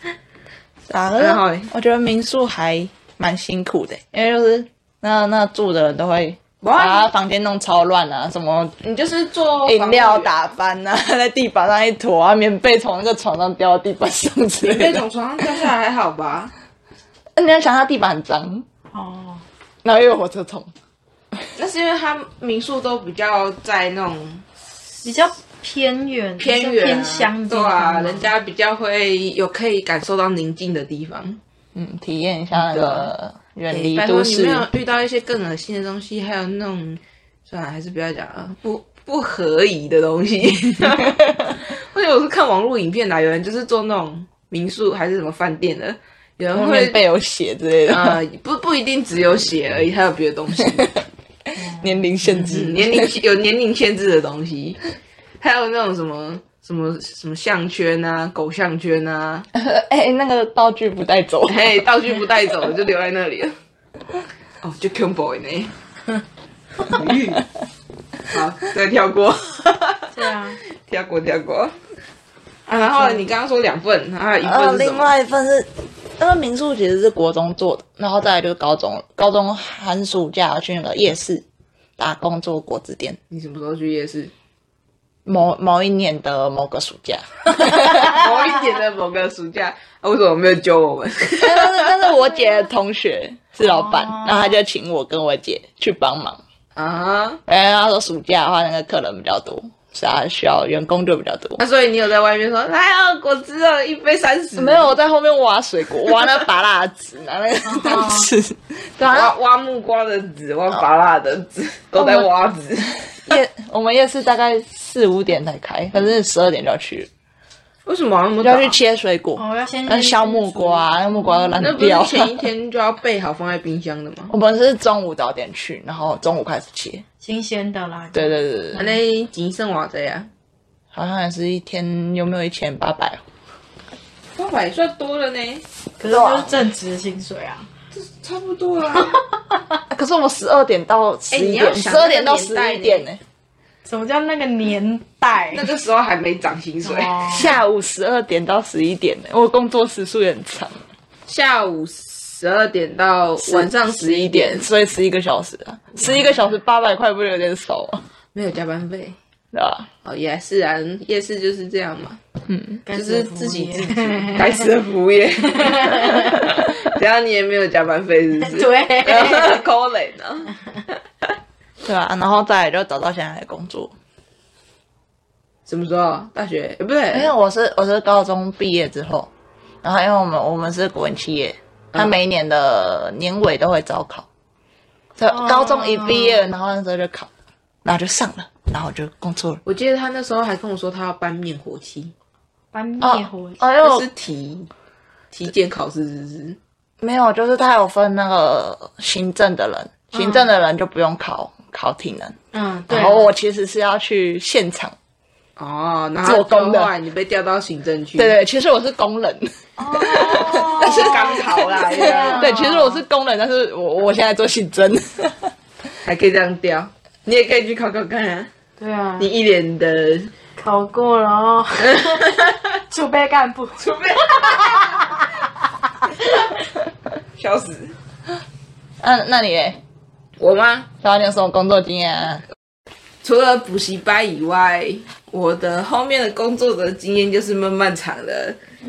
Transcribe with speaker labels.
Speaker 1: 啊，
Speaker 2: 很好欸
Speaker 1: 我觉得民宿还蛮辛苦的，因为就是那那住的人都会把
Speaker 2: 哇，
Speaker 1: 房间弄超乱啊，什么
Speaker 2: 你就是做
Speaker 1: 饮料打翻啊， 在地板上一坨啊，棉被从那个床上掉到地板上之类
Speaker 2: 被
Speaker 1: 的。
Speaker 2: 从床上掉下来还好吧？
Speaker 1: 你要想它地板很脏，
Speaker 3: 哦，
Speaker 1: 然后又有火车桶，
Speaker 2: 那是因为他民宿都比较在那种
Speaker 3: 比较偏远，
Speaker 2: 偏远、
Speaker 3: 偏乡的地
Speaker 2: 对
Speaker 3: 方
Speaker 2: 啊，人家比较会有可以感受到宁静的地方。哎
Speaker 1: 嗯，体验一下那个远离
Speaker 2: 啊拜托
Speaker 1: 都
Speaker 2: 你没
Speaker 1: 市。
Speaker 2: 有遇到一些更恶心的东西，还有那种，算了，还是不要讲了，不不合宜的东西。 而且我是看网络影片啦，啊有人就是做那种民宿还是什么饭店的，有人
Speaker 1: 面
Speaker 2: 会
Speaker 1: 被有血之类的，
Speaker 2: 呃不不一定只有血而已，还有别的东 西，
Speaker 1: 年龄限
Speaker 2: 嗯
Speaker 1: 制，
Speaker 2: 年龄有年龄限制的东西，还有那种什么什么什么项圈啊、狗项圈啊，
Speaker 1: 哎、那个道具不带 走，
Speaker 2: 嘿，道具不带走，就留在那里了。哦，就 Q boy 呢。好，再跳过，
Speaker 3: 对啊，
Speaker 2: 跳过，跳过。啊，然后你刚刚说两份，然后还有一份是什
Speaker 1: 呃哦另
Speaker 2: 么？
Speaker 1: 外一份是那个民宿，其实是国中做的，然后再来就是高中，高中寒暑假去那个夜市打工做果汁店，
Speaker 2: 你什么时候去夜市？
Speaker 1: 某某一年的某个暑假，
Speaker 2: 某一年的某个暑假，啊为什么没有揪我们？
Speaker 1: 但是但是我姐的同学是老板，
Speaker 3: 哦
Speaker 1: 然后他就请我跟我姐去帮忙，
Speaker 2: 啊，
Speaker 1: 然后他说暑假的话那个客人比较多，所以他需要员工就比较多。
Speaker 2: 那所以你有在外面说，来啊，果汁哦，一杯三十，
Speaker 1: 没有，我在后面挖水果，挖那个拔蜡籽，拿那 个当吃。对啊，
Speaker 2: 挖挖木瓜的籽，挖芭辣的籽，都在挖籽。
Speaker 1: 夜我们夜市大概四五点才开，可是十二点就要去了，
Speaker 2: 为什么啊那么
Speaker 1: 就
Speaker 2: 早
Speaker 1: 要
Speaker 2: 啊？
Speaker 1: 去切水果，
Speaker 3: 我要先
Speaker 1: 那削木瓜，啊，那木瓜都
Speaker 2: 那
Speaker 1: 烂
Speaker 2: 不是
Speaker 1: 掉。
Speaker 2: 前一天就要备好放在冰箱的 吗？
Speaker 1: 我们是中午早点去，然后中午开始切。
Speaker 3: 新鲜的啦。
Speaker 1: 对对对对
Speaker 2: 啊，
Speaker 1: 对，
Speaker 2: 那钱剩偌济啊？
Speaker 1: 好像也是一天有没有一千八百？啊
Speaker 2: 八百算多了呢。
Speaker 3: 可是就是正职薪水啊，
Speaker 2: 差不多 啊。
Speaker 1: 可是我们十二点到十一
Speaker 2: 哎你要
Speaker 1: 点，
Speaker 2: 想
Speaker 1: 十二点到
Speaker 2: 那个
Speaker 1: 十
Speaker 2: 年代哦
Speaker 1: 一点呢、
Speaker 3: 什么叫那个年代？
Speaker 2: 那个时候还没涨薪水，
Speaker 3: 哦
Speaker 1: 下午十二点到十一点呢、我工作时数也很长，
Speaker 2: 下午十二点到晚上十一点，
Speaker 1: 所以十一个小时啊，十一个小时八百块不是有点少啊？
Speaker 2: 没有加班费。
Speaker 1: 对吧？
Speaker 2: 哦，也是啊，夜市就是这样嘛，
Speaker 3: 就
Speaker 2: 就是自己 自己该死的服务业， 只要你也没有加班费，是不是？
Speaker 3: 对，
Speaker 2: 抠脸呢？
Speaker 1: 对啊，然后再来就找到现在的工作。
Speaker 2: 什么时候？大学？呃不 对，
Speaker 1: 因为我是我是高中毕业之后，然后因为我们我们是国文企业，他每一年的年尾都会招考，所以高中一毕业，然后那时候就考，然后就上了，然后就工作了。
Speaker 2: 我记得他那时候还跟我说他要搬灭火器，
Speaker 3: 玩
Speaker 2: 啊
Speaker 1: 哦
Speaker 3: 灭火器，
Speaker 1: 哦，因为
Speaker 2: 就
Speaker 1: 我
Speaker 2: 是体体检考试，是不是？
Speaker 1: 没有，就是他有分那个行政的人，行政的人就不用考考体能，
Speaker 3: 嗯，对
Speaker 1: 然，后我其实是要去现场，
Speaker 2: 哦，然后
Speaker 1: 做工的
Speaker 2: 就后来你被调到行政区，
Speaker 1: 对，对，其实我是工人，
Speaker 3: 但
Speaker 2: 是刚好啦，原来
Speaker 1: 对，其实我是工人，但是我我现在做行政，
Speaker 2: 还可以这样调，你也可以去考考看啊。
Speaker 3: 对啊
Speaker 2: 你，一脸的
Speaker 3: 考过 了哦，储备干部，储备，
Speaker 2: 笑死
Speaker 1: 嗯、那你嘞，
Speaker 2: 我吗？
Speaker 1: 然后你有什么工作经验、啊？
Speaker 2: 除了补习班以外，我的后面的工作的经验就是漫漫长了。